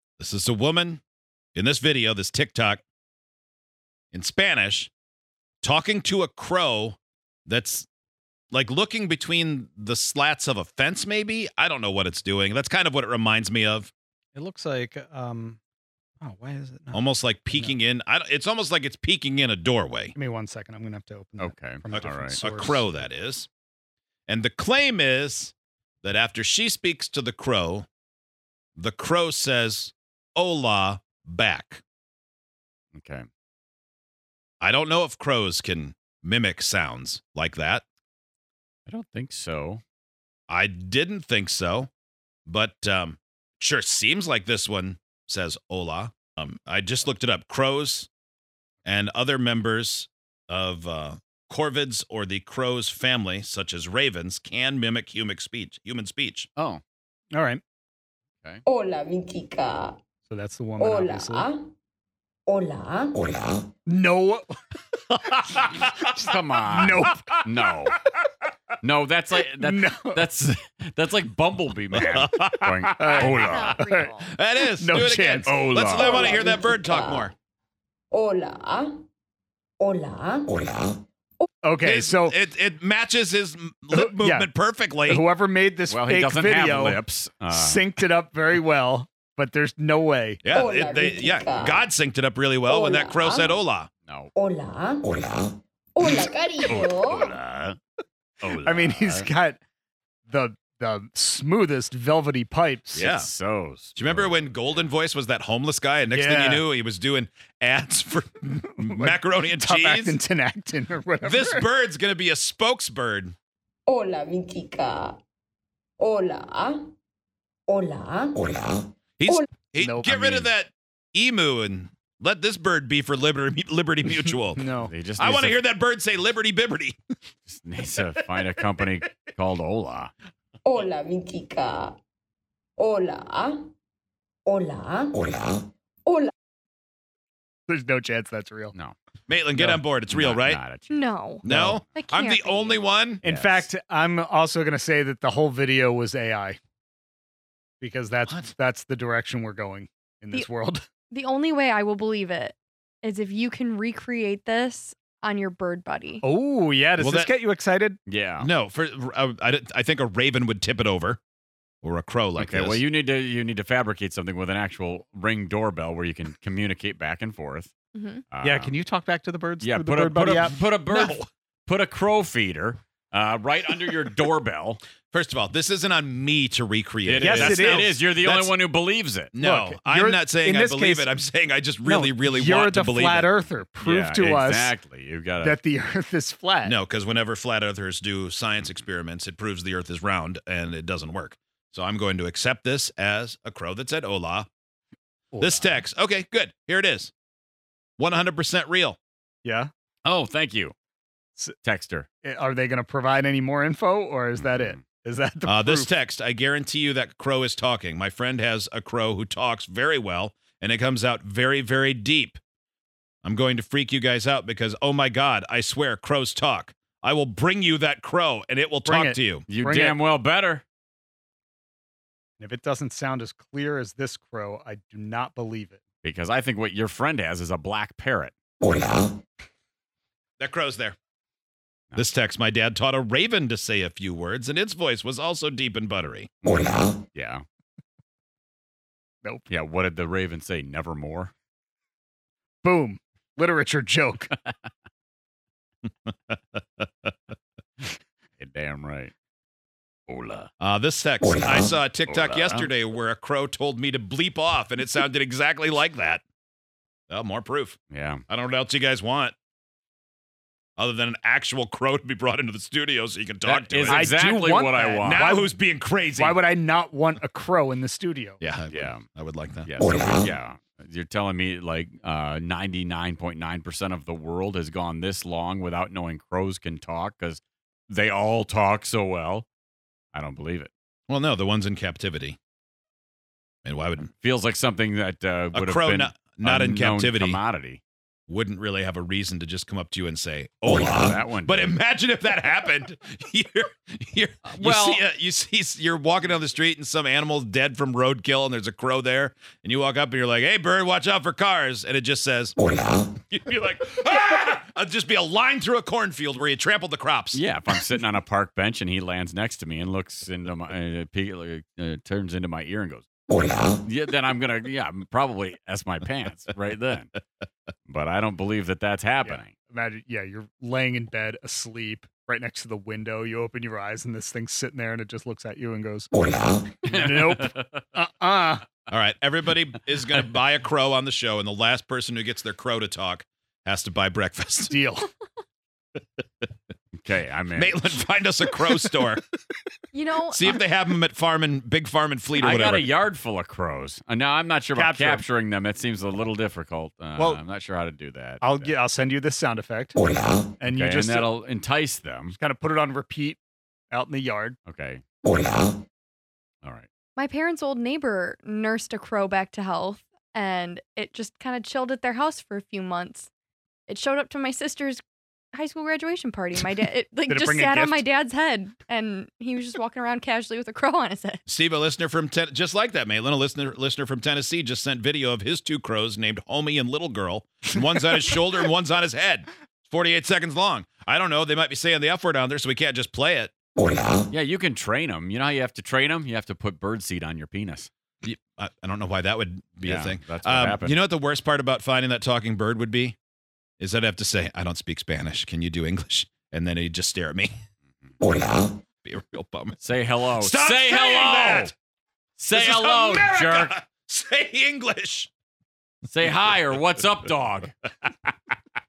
This is a woman in this video, this TikTok in Spanish, talking to a crow that's like looking between the slats of a fence, maybe. I don't know what it's doing. That's kind of what it reminds me of, It looks like um oh, why is it not? almost like peeking in. I don't, it's almost like it's peeking in a doorway. Give me one second. I'm gonna have to open that Okay. from a All different right. a source. crow that is and the claim is that after she speaks to the crow the crow says hola back Okay. i don't know if crows can mimic sounds like that I don't think so. i didn't think so but um sure seems like this one says hola um i just looked it up crows and other members of uh corvids or the crow's family such as ravens can mimic human speech human speech Oh, All right. Hola, mi chica. So that's the woman Hola. obviously. Hola. No come on. Nope. No. No, that's like that, No. that's that's like Bumblebee man. Boing. Hola. That is. No Do it chance. Again. Let's, I want to hear that bird talk Hola. more. Hola. Hola. Okay, His- so it, it matches his m- lip Who- movement yeah. perfectly. whoever made this Well, he fake doesn't video have lips. Uh, synked it up very well, but there's no way. yeah, Hola, it- they- yeah. Ritica. God synced it up really well when that crow Hola. said "Hola." no. Hola. Hola. Hola, cariño. Hola. I mean, he's Hola. got the the smoothest velvety pipes. Yeah. It's so. Do you remember when Golden Voice was that homeless guy, and next Yeah. thing you knew, he was doing ads for macaroni and Tough actin, cheese? tin actin, or whatever. This bird's gonna be a spokesbird. Hola, mi chica. Hola. Hola. Hola. He's Hola. he, Nope. get I rid of mean- that emu and let this bird be for Liberty Liberty Mutual. no. They just I needs want to to hear that bird say "Liberty Bibberty." just needs to find a company called Ola. Hola, mi chica. Hola. Hola. Hola. There's no chance that's real. No. Maitland, get No. on board. It's real, Not- right? not a ch- No. No, That I'm can't the be. only one. In Yes. fact, I'm also going to say that the whole video was AI because that's What? that's the direction we're going in The- this world. The only way I will believe it is if you can recreate this on your bird buddy. Oh, yeah. Does Well, this that- get you excited? Yeah. No, for I, I don't- I think a raven would tip it over, or a crow like okay. this. Well, you need to you need to fabricate something with an actual ring doorbell where you can communicate back and forth. Mhm. Uh, yeah. Can you talk back to the birds? Yeah. through the Put a bird put buddy a, app? put a bird No. put a crow feeder uh, right under your doorbell. First of all, this isn't on me to recreate. Yes, That's it not- It is. You're the that's- only one who believes it. No, Look, I'm you're- not saying in I this believe case- it. I'm saying I just really, No, really you're want the to believe flat it. earther. Prove Yeah, to us exactly. You got to that the Earth is flat. No, because whenever flat earthers do science experiments, it proves the Earth is round and it doesn't work. So I'm going to accept this as a crow that said "Hola." This Hola. text, okay, good. Here it is, 100% real. Yeah. Oh, thank you, S- Texter. I- Are they going to provide any more info, or is that it? Is that the Uh, this proof? text, I guarantee you that crow is talking. My friend has a crow who talks very well, and it comes out very, very deep. I'm going to freak you guys out because, oh my God, I swear crows talk. I will bring you that crow and it will Bring talk it. to you. You Bring damn well better. if it doesn't sound as clear as this crow, I do not believe it. Because I think what your friend has is a black parrot. That crow's there. This text, my dad taught a raven to say a few words, and its voice was also deep and buttery. Yeah. Nope. Yeah. What did the raven say? Nevermore. Boom. Literature joke. You're damn right. Hola. Uh, this text, I saw a TikTok Hola. yesterday where a crow told me to bleep off, and it sounded exactly like that. Well, more proof. Yeah. I don't know what else you guys want. Other than an actual crow to be brought into the studio so you can talk That to is it. I do exactly want what I that. want. now why- who's being crazy? Why would I not want a crow in the studio? yeah, I would, Yeah. I would like that. Yeah. so we- yeah. You're telling me like uh, 99.9% of the world has gone this long without knowing crows can talk because they all talk so well. I don't believe it. Well, no, the one's in captivity. And why would Feels like something that uh, a would have crow been not, not in unknown captivity? commodity. wouldn't really have a reason to just come up to you and say, Oh, "Hola." that one. But did. imagine if that happened. You're, you're, you Well- see a, you see, you're walking down the street and some animal's dead from roadkill, and there's a crow there, and you walk up and you're like, "Hey, bird, watch out for cars," and it just says, You'd be like, "Ah!" It'd just be a line through a cornfield where you trampled the crops. yeah, if I'm sitting on a park bench and he lands next to me and looks into my, uh, pe- uh, turns into my ear and goes, yeah, then I'm gonna, yeah, I'm probably s my pants right then. But I don't believe that that's happening. Imagine, yeah, you're laying in bed asleep right next to the window. You open your eyes and this thing's sitting there and it just looks at you and goes, Nope. uh uh All right, everybody is going to buy a crow on the show, and the last person who gets their crow to talk has to buy breakfast. deal. okay, I'm in. Maitland, find us a crow store. You know, See if they have them at Farm and Big Farm and Fleet or I got whatever. a yard full of crows. Uh, now I'm not sure about Capture 'em. capturing them. It seems a little difficult. Uh, Well, I'm not sure how to do that. I'll Okay, get, I'll send you this sound effect and you and just that'll entice them. kind of put it on repeat out in the yard. Okay. All right. my parents' old neighbor nursed a crow back to health, and it just kind of chilled at their house for a few months. It showed up to my sister's high school graduation party. My dad, it like Did it just bring a sat on gift? my dad's head, and he was just walking around casually with a crow on his head. Steve, a listener from Ten- just like that, Maitland, a listener listener from Tennessee just sent video of his two crows named Homie and Little Girl. One's on his shoulder and one's on his head. Forty eight seconds long. I don't know. They might be saying the F word on there, so we can't just play it. Yeah, you can train them. You know how you have to train them? You have to put bird seed on your penis. Y- I, I don't know why that would be Yeah, a thing. That's what Um, happened. Um, You know what the worst part about finding that talking bird would be? Is that I have to say, I don't speak Spanish. Can you do English? And then he'd just stare at me. be a real bummer. Say hello. Stop Say saying hello. that! Say This is hello, America! jerk. Say English. Say hi or what's up, dog.